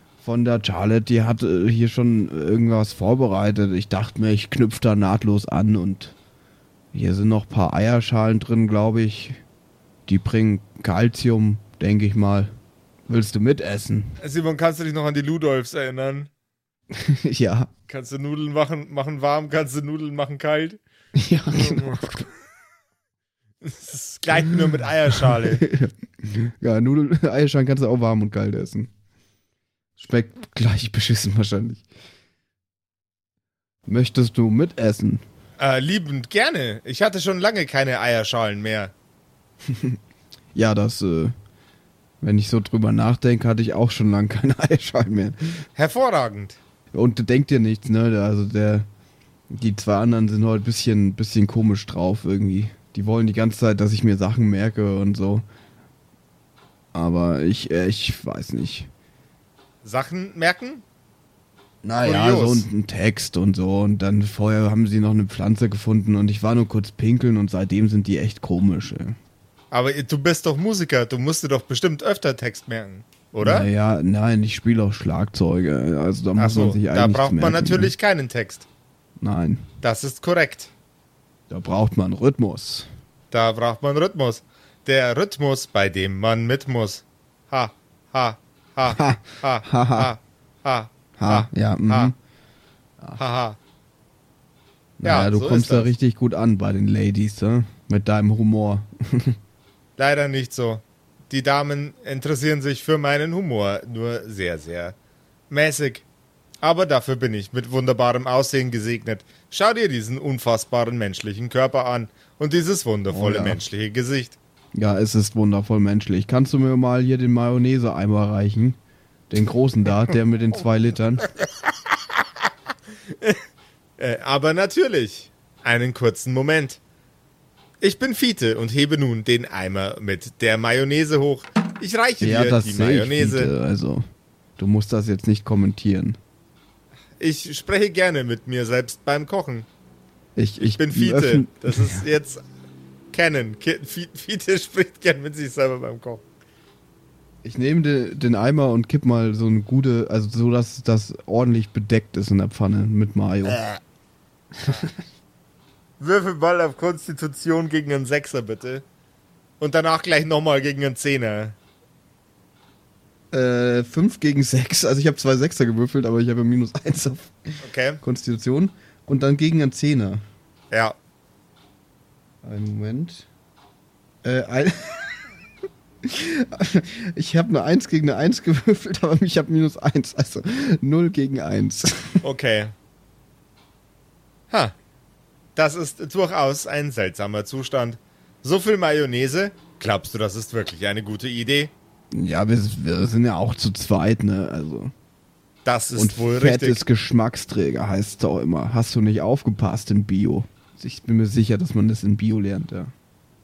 von der Charlotte, die hat hier schon irgendwas vorbereitet. Ich dachte mir, ich knüpfe da nahtlos an und hier sind noch ein paar Eierschalen drin, glaube ich. Die bringen Kalzium, denke ich mal. Willst du mitessen? Simon, kannst du dich noch an die Ludolfs erinnern? ja. Kannst du Nudeln machen, machen warm, kannst du Nudeln machen kalt? Ja, genau. Das ist gleich nur mit Eierschale. ja, Nudeln, Eierschalen kannst du auch warm und kalt essen. Schmeckt gleich beschissen wahrscheinlich. Möchtest du mitessen? äh, liebend gerne. Ich hatte schon lange keine Eierschalen mehr. Ja, das, äh, wenn ich so drüber nachdenke, hatte ich auch schon lange keine Eierschalen mehr. Hervorragend. Und denkt dir nichts, ne? Also der, die zwei anderen sind heute ein bisschen, bisschen komisch drauf irgendwie. Die wollen die ganze Zeit, dass ich mir Sachen merke und so. Aber ich, äh, ich weiß nicht. Sachen merken? Naja, so Kurios. ein, ein Text und so. Und dann vorher haben sie noch eine Pflanze gefunden und ich war nur kurz pinkeln und seitdem sind die echt komisch, ey. Aber du bist doch Musiker, du musst dir doch bestimmt öfter Text merken, oder? Naja, nein, ich spiele auch Schlagzeuge. Also da muss Achso, man sich eigentlich da braucht man merken, natürlich keinen Text. Ne? Nein, Das ist korrekt. da braucht man Rhythmus. Da braucht man Rhythmus. Der Rhythmus, bei dem man mit muss. Ha, ha, ha, ha, ha, ha, ha, ha, Ha, ja, mhm. ha, ha, ha. Naja, Ja, du so kommst da das. richtig gut an bei den Ladies, ne? Mit deinem Humor. Leider nicht so. Die Damen interessieren sich für meinen Humor nur sehr, sehr mäßig. Aber dafür bin ich mit wunderbarem Aussehen gesegnet. Schau dir diesen unfassbaren menschlichen Körper an und dieses wundervolle Oh ja. menschliche Gesicht. Ja, es ist wundervoll menschlich. Kannst du mir mal hier den Mayonnaise-Eimer reichen? Den großen da, der mit den zwei Litern. Äh, aber natürlich. Einen kurzen Moment. Ich bin Fiete und hebe nun den Eimer mit der Mayonnaise hoch. Ich reiche Ja, dir das die sehe ich, Mayonnaise. Fiete. Also, du musst das jetzt nicht kommentieren. Ich spreche gerne mit mir selbst beim Kochen. Ich, ich, bin Fiete. Das ist jetzt Canon. Fiete spricht gern mit sich selber beim Kochen. Ich nehme de, den Eimer und kipp mal so eine gute, also so, dass das ordentlich bedeckt ist in der Pfanne mit Mayo. Würfel mal auf Konstitution gegen einen Sechser, bitte. Und danach gleich nochmal gegen einen Zehner. Äh, 5 gegen 6. Also ich habe zwei Sechser gewürfelt, aber ich habe minus 1 auf Okay? Konstitution. Und dann gegen einen Zehner. Ja. Einen Moment. Äh, ein ich habe eine 1 gegen eine 1 gewürfelt, aber ich habe minus 1. Also 0 gegen 1. Okay. Ha. Das ist durchaus ein seltsamer Zustand. So viel Mayonnaise? Glaubst du, das ist wirklich eine gute Idee? Ja, wir, wir sind ja auch zu zweit, ne? Also. Das ist Und wohl Fett richtig. Geschmacksträger, heißt es doch immer. Hast du nicht aufgepasst in Bio? Ich bin mir sicher, dass man das in Bio lernt, ja.